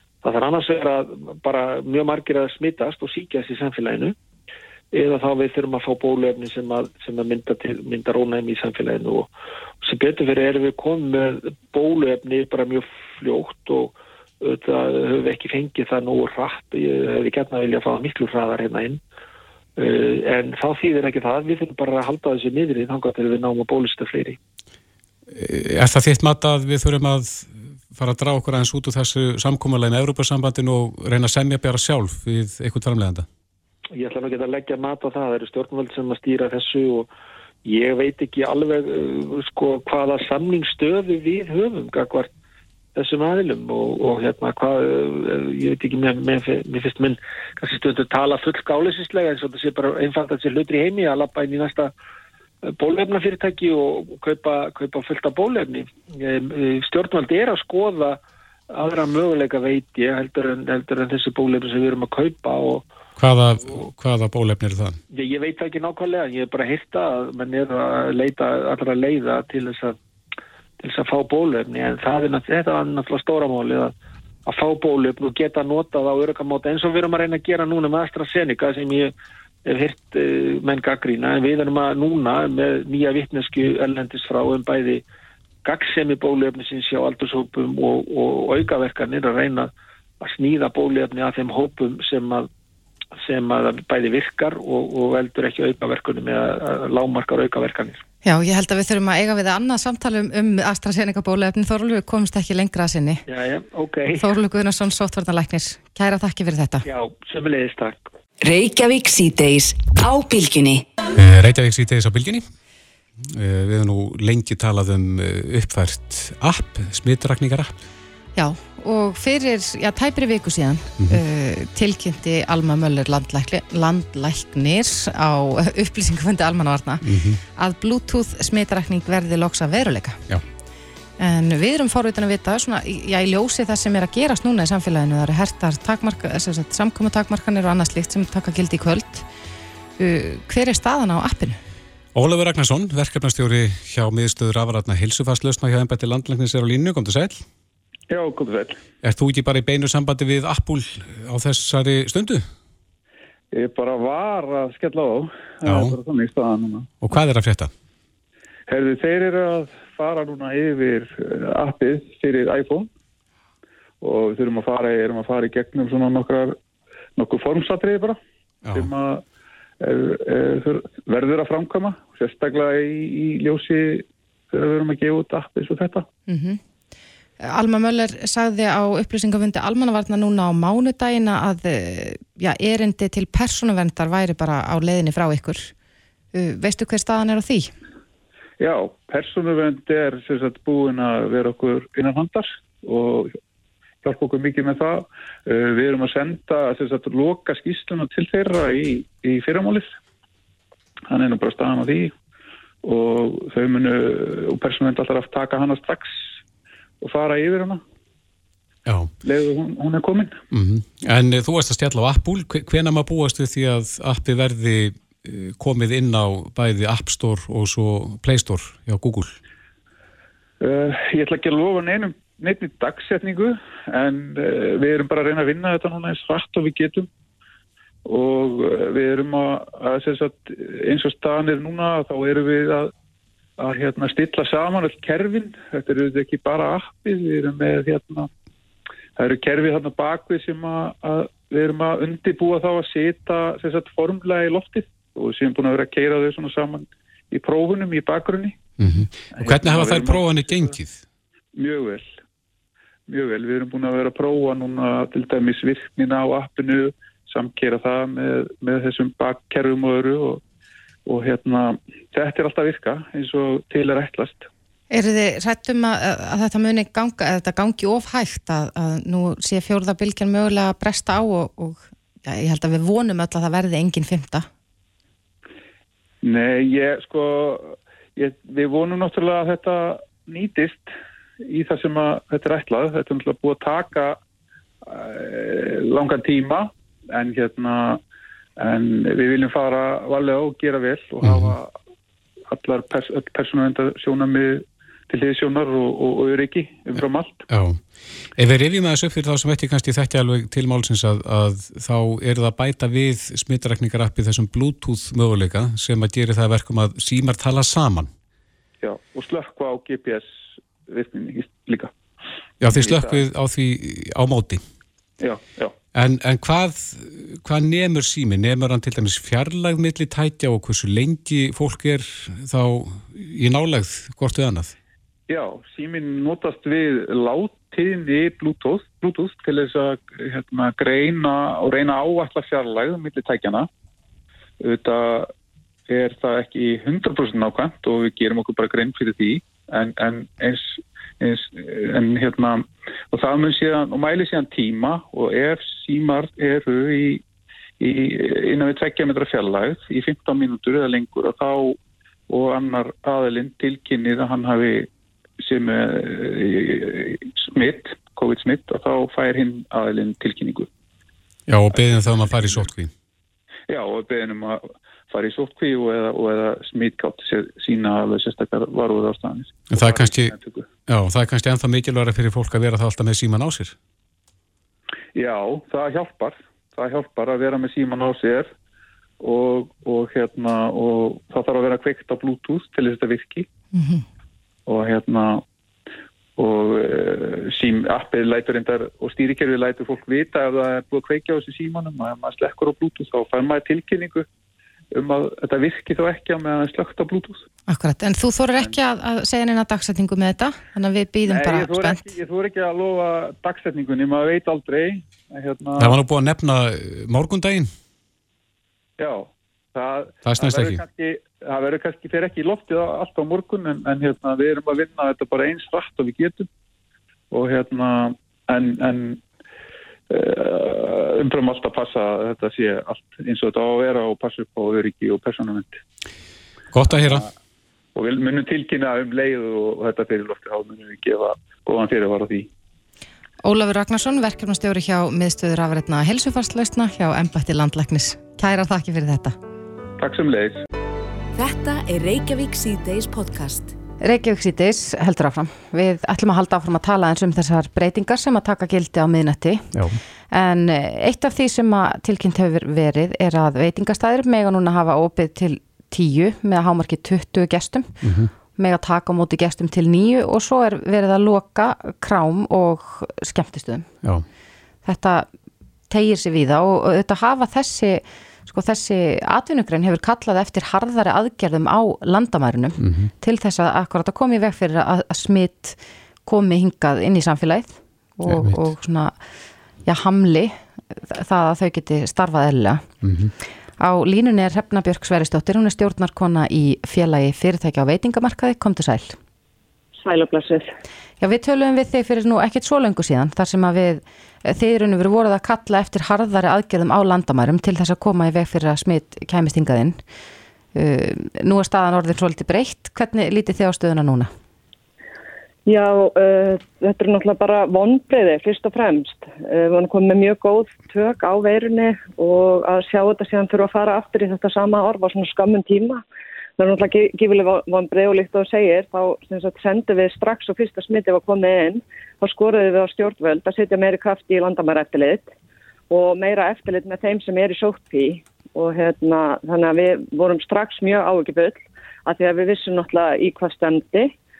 það þarf annars vera bara mjög margir að smittast og síkjast í samfélaginu. Eða þá við þurfum að fá bólefni sem að, sem að mynda, til, mynda rónæmi í samfélaginu og sem betur fyrir erum við komið með bólefni bara mjög fljótt og það höfum við ekki fengið það nú rætt, ég hefði gætna að vilja að fá miklu hraðar hérna inn. Uh, en þá þýðir ekki það, við þurfum bara að halda þessu niður í þangar til við náum að bólusta fleiri. Er það þitt mat að við þurfum að fara að draga okkur aðeins út úr þessu samkómalegin Európa-sambandinu og reyna að semja bjara sjálf við eitthvað framleganda? Ég ætla ekki að leggja mat á það, það eru stjórnvöld sem að stýra þessu og ég veit ekki alveg uh, sko hvaða samningsstöðu við höfum gagvart þessum aðilum og, og hérna hvað, uh, ég veit ekki, mér, mér, mér finnst minn kannski stöðu að tala full gáleisinslega eins og það sé bara einfalt að sé hlutri heimi að lappa inn í næsta bólefnafyrirtæki og kaupa, kaupa fullt af bólefni. Stjórnvöld er að skoða aðra möguleika veit ég heldur en, heldur en þessi bólefni sem við erum að kaupa og Hvaða, hvaða bólefni er það? Ég, ég veit ekki nákvæmlega, ég er bara að hýrta að mann er að leita allra leiða til þess að, til þess að fá bólefni en það er náttúrulega stóramáli að, að fá bólefni og geta notað á örgamáta eins og við erum að reyna að gera núna með AstraZeneca sem ég hýrt uh, menn gaggrína en við erum að núna með nýja vittnesku ellendist frá um bæði gaggsemi bólefni sem sjá aldurshópum og, og aukaverkanir að reyna að snýða bólefni að þeim hópum sem að sem að bæði virkar og, og veldur ekki aukaverkunum eða lámarkar aukaverkanir. Já, ég held að við þurfum að eiga við annað samtali um, AstraZeneca bólefnin. Þorlu, við komumst ekki lengra að sinni. Já, já, ok. Þorlu Guðnarsson, Sóttvarnalæknir. Kæra þakki fyrir þetta. Já, sömulegist takk. Reykjavík síðdeis á bylginni. Reykjavík síðdeis á bylginni. Við hefum nú lengi talað um uppfært app, smittrakningara. Já, og fyrir, já, tæpri viku síðan mm -hmm. uh, tilkynnti Alma Möller landlæknir á upplýsingaföndi Almanvarna mm -hmm. að Bluetooth smitrakning verði loksa veruleika. Já. En við erum fórvitin að vita, svona, já, í ljósi það sem er að gerast núna í samfélaginu, það eru hertar samkomi takmarkanir og annað slikt sem taka gildi í kvöld. Uh, hver er staðan á appinu? Ólafur Ragnarsson, verkefnastjóri hjá miðstöður afræðna hilsufarslösna hjá ennbætti landlæknis er á línu, kom til sæl. Já, komið vel. Er þú ekki bara í beinu sambandi við Apple á þessari stundu? Ég bara var að skella á. Já. Það er bara þannig staðan núna. Og hvað er að frétta? Herðu, þeir eru að fara núna yfir appið fyrir iPhone og við þurfum að fara, erum að fara í gegnum svona nokkrar, nokkur formsatriði bara Já. sem að er, er, verður að framkama, sérstaklega í, í ljósi þegar við erum að gefa út appið svo þetta. Mm Alma Möller sagði á upplýsingafundi almannavarna núna á mánudagina að já, erindi til persónuverndar væri bara á leiðinni frá ykkur. Veistu hver staðan er á því? Já, persónuvernd er sagt, búin að vera okkur innan handar og hjálpa okkur mikið með það. Við erum að senda sagt, loka skýsluna til þeirra í, í fyrramálið. Hann er nú bara staðan á því og þau munu og persónuvernd alltaf taka hana strax og fara yfir hana Já. leðu hún, hún er komin mm -hmm. En þú varst að stjalla á Apple hvena maður búast við því að appi verði komið inn á bæði App Store og svo Play Store hjá Google? Uh, ég ætla ekki að lofa neinum neinni dagsetningu en uh, við erum bara að reyna að vinna þetta núna eins rætt og við getum. Og við erum að, að sagt, eins og staðan er núna þá erum við að, að hérna, stilla saman all kerfin, þetta eru ekki bara appið, við erum með hérna, það eru kerfið þarna bakvið sem að, að við erum að undibúa þá að setja formlega í loftið og við séum búin að vera að keira þau svona saman í prófunum í bakgrunni. Mm -hmm. Og hvernig hafa þær prófanir gengið? Mjög vel, mjög vel. Við erum búin að vera að prófa núna til dæmis virknina á appinu, samkera það með, með þessum bakkerfum og öru og, og hérna, þetta er alltaf virka eins og til er ætlast. Er þið rættum að, að þetta muni ganga, að þetta gangi ofhægt að, að nú sé fjórðabilgjan mögulega að bresta á og, og ja, ég held að við vonum öll að það verði enginn fymta? Nei, ég sko, ég, við vonum náttúrulega að þetta nýtist í það sem að þetta er ætlað. Þetta er náttúrulega búið að taka uh, langan tíma en hérna, en við viljum fara valega og gera vel og hafa allar pers persónuðenda sjónamið til hliðsjónar og, og, og öryggi umfram allt. Já, ef við rifjum að þessu upp fyrir þá sem ekki kannski þetta alveg til málsins að, að þá er það bæta við smittrækningarappið þessum bluetooth möguleika sem að gera það verkum að símar tala saman. Já, og slökkva á GPS virkninni líka. Já, því slökkvið á því á móti. Já, já. En, en hvað, hvað nemur sími? Nemur hann til dæmis fjarlægð milli tætja og hversu lengi fólk er þá í nálægð hvort við annað? Já, símin notast við láttiðni Bluetooth, Bluetooth til þess að hérna, greina og reyna áallar fjarlægð millir tækjana. Þetta er það ekki 100% nákvæmt og við gerum okkur bara grein fyrir því en, en eins, eins en hérna og það mun síðan og mæli síðan tíma og ef símar eru í, í innan við tveggja metra fjarlægð í 15 mínútur eða lengur og þá og annar aðilinn tilkynnið að hann hafi sem uh, smitt, COVID-smitt og þá fær hinn aðeins tilkynningu. Já og beðin þá um að fara í sótkví? Já og beðin um að fara í sótkví og eða, eða smittkátt sína alveg sérstaklega varuð ástæðanis. Það er kannski, já, það er kannski ennþá mikilværa fyrir fólk að vera það alltaf með síman á sér? Já, það hjálpar. Það hjálpar að vera með síman á sér og, og, hérna, og það þarf að vera kveikt á Bluetooth til þess að þetta virki. Mm -hmm og hérna og uh, sím appið lætur reyndar og stýrikerfið lætur fólk vita ef það er búið að kveikja á þessu símanum og ef maður slekkur á Bluetooth þá fær maður tilkynningu um að þetta virki þá ekki það er slögt á Bluetooth. Akkurat, en þú þóru ekki að, að segja neina dagsetningu með þetta, þannig að við býðum Nei, bara ég spennt. ekki, Ég þóru ekki að lofa dagsetningunni, maður veit aldrei hérna... Það var nú búið að nefna morgundaginn. Já Það, það snæst ekki. Kannski, það verður kannski fyrir ekki í loftið allt á morgun en, en hérna, við erum að vinna þetta bara eins rætt og við getum og hérna en, en uh, umfram allt að passa að þetta sé allt eins og þetta á að vera og passa upp á öryggi og personament. Gott að hýra. Og við munum tilkynna um leið og, þetta fyrir loftið þá munum við gefa góðan fyrirvara því. Ólafur Ragnarsson, verkefnastjóri hjá miðstöður afrætna helsufarslausna hjá Embætti Landlæknis. Kæra þakki fyrir þetta. Takk sem leiðis. Þetta er Reykjavík C-Days podcast. Reykjavík C-Days heldur áfram. Við ætlum að halda áfram að tala eins um þessar breytingar sem að taka gildi á miðnætti. Já. En eitt af því sem að tilkynnt hefur verið er að veitingastæðir mega núna hafa opið til tíu með að hámarki 20 gestum. Mm -hmm. Mega taka á móti gestum til nýju og svo er verið að loka krám og skemmtistuðum. Já. Þetta tegir sér við það og þetta hafa þessi sko þessi atvinnugrein hefur kallað eftir harðari aðgerðum á landamærunum mm -hmm. til þess að akkurat að komi veg fyrir að, að smitt komi hingað inn í samfélagið og, ja, og svona, já, hamli það að þau geti starfað eðla. Mm -hmm. Á línunni er Hrefna Björk Sveristóttir, hún er stjórnarkona í félagi fyrirtækja á veitingamarkaði, kom til sæl. Sæl og blessið. Já, við töluðum við þig fyrir nú ekkert svo lengur síðan, þar sem að við þeir eru verið voruð að kalla eftir harðari aðgerðum á landamærum til þess að koma í veg fyrir að smitt kæmist hingaðinn. Uh, nú er staðan orðin svolítið breytt. Hvernig lítið þið á stöðuna núna? Já, uh, þetta er náttúrulega bara vonbreiði fyrst og fremst. Uh, við erum komið með mjög góð tök á veirunni og að sjá þetta síðan fyrir að fara aftur í þetta sama orð á svona skammun tíma. Það er náttúrulega gífileg vonbreið og líkt og segir, þá sendum við strax og fyrsta smitti var komið inn, þá skoruðum við á stjórnvöld að setja meiri krafti í landamæra eftirlit og meira eftirlit með þeim sem er í sóttí og hérna, þannig að við vorum strax mjög áökibull að því að við vissum náttúrulega í hvað stemdi